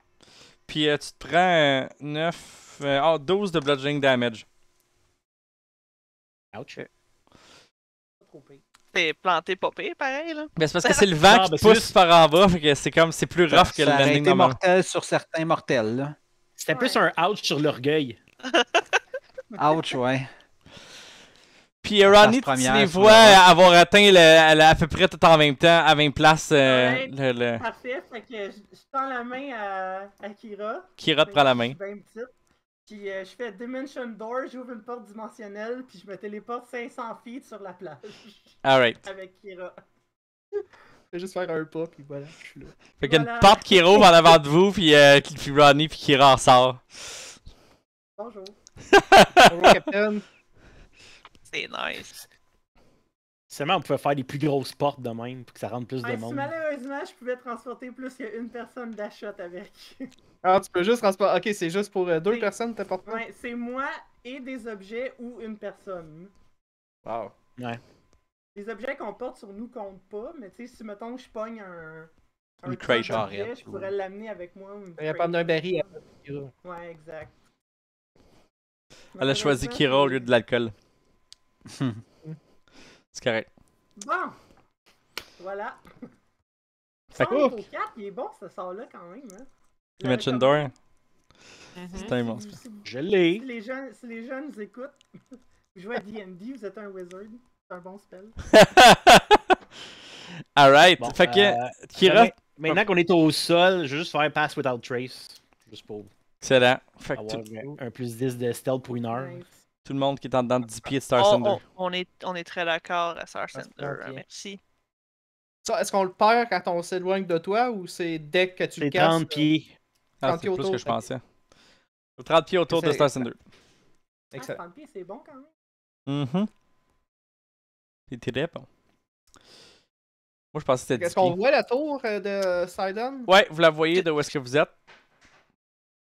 Puis euh, tu te prends 9, 12 de bludgeoning damage. Ouch. T'es planté pas pire, pareil, là. Ben, c'est parce que c'est le vent Ah, qui ben, pousse juste- par en bas, fait que c'est comme, c'est plus rough que le landing normal. mortel sur certains mortels. Là. C'était plus un ouch sur l'orgueil. Ouch, ouais. Puis Ronnie, tu première les vois avoir atteint le, le- à peu près tout en même temps, à même place. euh, Ouais. le, le- Parfait, fait que je, je tends la main à, à Kira. Kira te prend la main. Je suis bien petite. Puis euh, je fais Dimension Door, j'ouvre une porte dimensionnelle, puis je me téléporte 500 feet sur la plage Alright. avec Kira. Je vais juste faire un pas, puis voilà, je suis là. Fait qu'il y a une Voilà. porte qui rouvre en avant de vous, puis, euh, puis Ronnie, puis Kira en sort. Bonjour. Bonjour, Captain. C'est nice. Seulement, on pouvait faire des plus grosses portes de même pour que ça rentre plus de Ouais, si monde. malheureusement je pouvais transporter plus qu'une personne d'achat avec. Ah, tu peux juste transporter. Ok, c'est juste pour euh, deux personnes, t'es pas ouais, c'est moi et des objets ou une personne. Wow. Les objets qu'on porte sur nous comptent pas, mais tu sais, si mettons je pogne un. un Une crate, genre, ouais. je pourrais l'amener avec moi. une Il y a pas d'un baril. Ouais, exact. Elle a choisi Kira au lieu de l'alcool. C'est correct. Bon! Voilà. Que- au 4, il est bon ce sort-là quand même. Hein? Dimension Door, Mhm. c'est un Si- si- Je Si l'ai. les jeunes, si les jeunes nous écoutent, vous jouez à D&D, vous êtes un wizard. C'est un bon spell. Alright. Bon, fait que euh, Kira, Maintenant- qu'on est au sol, je vais juste faire Pass Without Trace. Juste pour excellent. Fait que avoir tout, un plus 10 de stealth pour une heure. Nice. Tout le monde qui est en dedans de 10 pieds de Star On, Cinder. on- on est, on est très d'accord à Star Center. ok. hein, Merci. Ça, est-ce qu'on le perd quand on s'éloigne de toi ou c'est dès que tu le casses? 30 pieds. Ah, 30 c'est plus autour, que je pensais. 30 pieds autour de C'est- Star Cinder. Ah, Excellent. 30 pieds, c'est bon quand même. Mhm. C'est très bon. Moi, je pensais que c'était 10 Est-ce qu'on pieds. voit la tour euh, de Sidon? Ouais, vous la voyez de où est-ce que vous êtes.